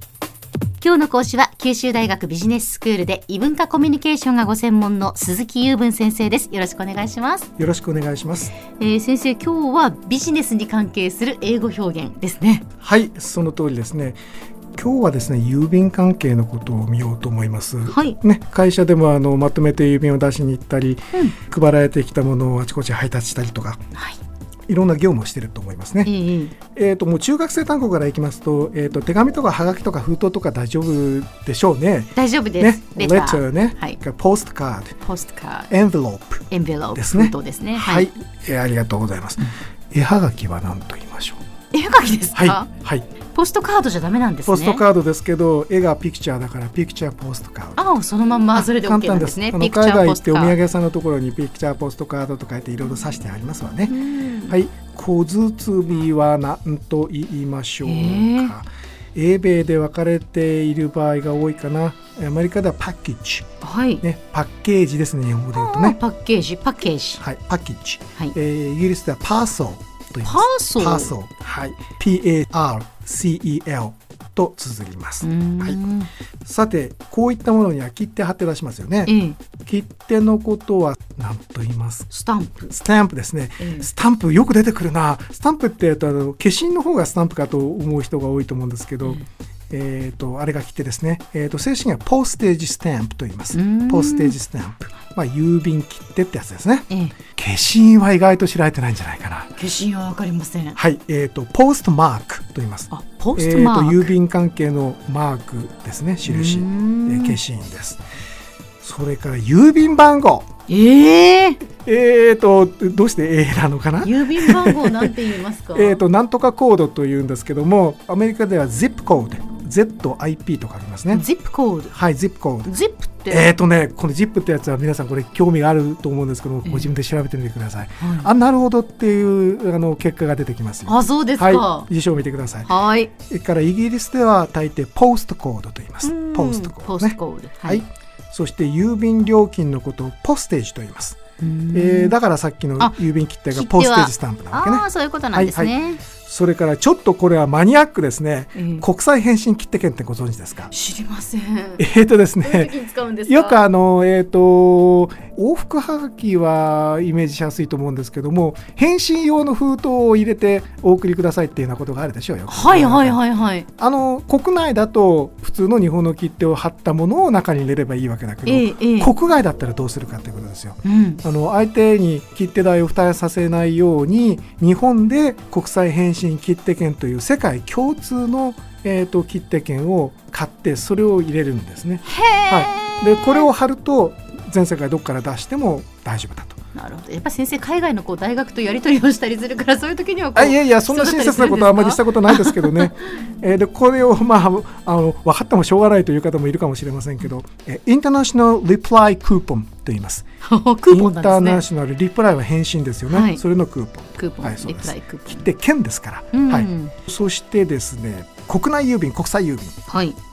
今日の講師は九州大学ビジネススクールで異文化コミュニケーションがご専門の鈴木雄文先生ですよろしくお願いします、よろしくお願いします。えー、先生今日はビジネスに関係する英語表現ですねはい、その通りですね。今日はですね、郵便関係のことを見ようと思います。はいね、会社でもあのまとめて郵便を出しに行ったり、配られてきたものをあちこち配達したりとか、はい、いろんな業務をしてると思いますえね。ー、えっ、ともう中学生単語からいきますと、えっ、と手紙とかはがきとか封筒とか大丈夫でしょうね。大丈夫でねす、、レレタターーね、はい、ポストカーポストカード、エンベロープ。エンベロープですね封筒ですねはい、えーありがとうございます。絵はがきは何と言いましょう。絵描きですか、はい、はい。ポストカードじゃダメなんですねポストーカードですけど、絵がピクチャーだからピクチャーポストカード。青そのまんまそれで OK なんですねあのピクチ海ャー外ポ行っスてトおカ土ー産ド屋さんのところにピクチャーポストカードと書いていろいろ指してありますわね。うんはい、小包は何と言いましょうか。えー英米で分かれている場合が多いかな。アメリカではパッケージ。はい、ね、パッケージですね、日本語で言うとあーね。パッケージパッケージはい、パッケージ。はいえーイギリスではパーソーと言います。パーソーパーソー。はい。P-A-R-C-E-L と綴りますう。ーんはいさてこういったものには切手貼って出しますよねええ切手のことは何と言いますスタンプスタンプですね、ええスタンプよく出てくるなスタンプってえっとあの化身の方がスタンプかと思う人が多いと思うんですけど、えっとあれが切手ですね、えっと正式にはポステージスタンプと言いますうんポステージスタンプまあ郵便切手ってやつですねええ化身は意外と知られてないんじゃないかな消し印はわかりませんはいえっ、とポストマークと言いますあポえスートマーク、と郵便関係のマークですね印、えうーんー、消し印ですそれから郵便番号えええーとどうして A なのかな郵便番号なんて言いますか えーとなんとかコードというんですけどもアメリカでは ZIP コード ZIP とかありますねジップコードはい ZIP コードジップって、えーとねこの ZIP ってやつは皆さんこれ興味があると思うんですけどもええご自分で調べてみてください、はいあなるほどっていうあの結果が出てきますよあそうですかははい辞書を見てくださいい、はいそれからイギリスでは大抵ポストコードと言いますうんポストコーポドストねコードはい、そして郵便料金のことをポステージと言います、えーだからさっきのあ郵便切手が切手はポステージスタンプなわけねああそういうことなんですね、それからちょっとこれはマニアックですね、ええ国際返信切手券ってご存知ですか知りませんえーとですどういうね時に使うんですかよくあのえっ、と往復はがきはイメージしやすいと思うんですけども返信用の封筒を入れてお送りくださいっていうようなことがあるでしょうよくはいはいはいはいあの国内だと普通の日本の切手を貼ったものを中に入れればいいわけだけど、ええええ国外だったらどうするかということですよ。うんあの相手に切手代を負担させないように日本で国際返信切手券という世界共通の、えー、と切手券を買ってそれを入れるんですね。はい、でこれを貼ると全世界どこから出しても大丈夫だと。なるほどやっぱ先生海外のこう大学とやり取りをしたりするからそういう時にはこうあ いやいやそんな親切なことはあまりしたことないですけどね、えーでこれを、まあ、あの分かってもしょうがないという方もいるかもしれませんけど、えーインターナショナル・リプライ・クーポンと言いますクーポンイなンターんでナすねショナル・リプライは返信ですよね、はいそれのクーポンクーポン、はいそうリでプすライクーポンで券ですから、うんはい、そしてですね国内郵便国際郵便はい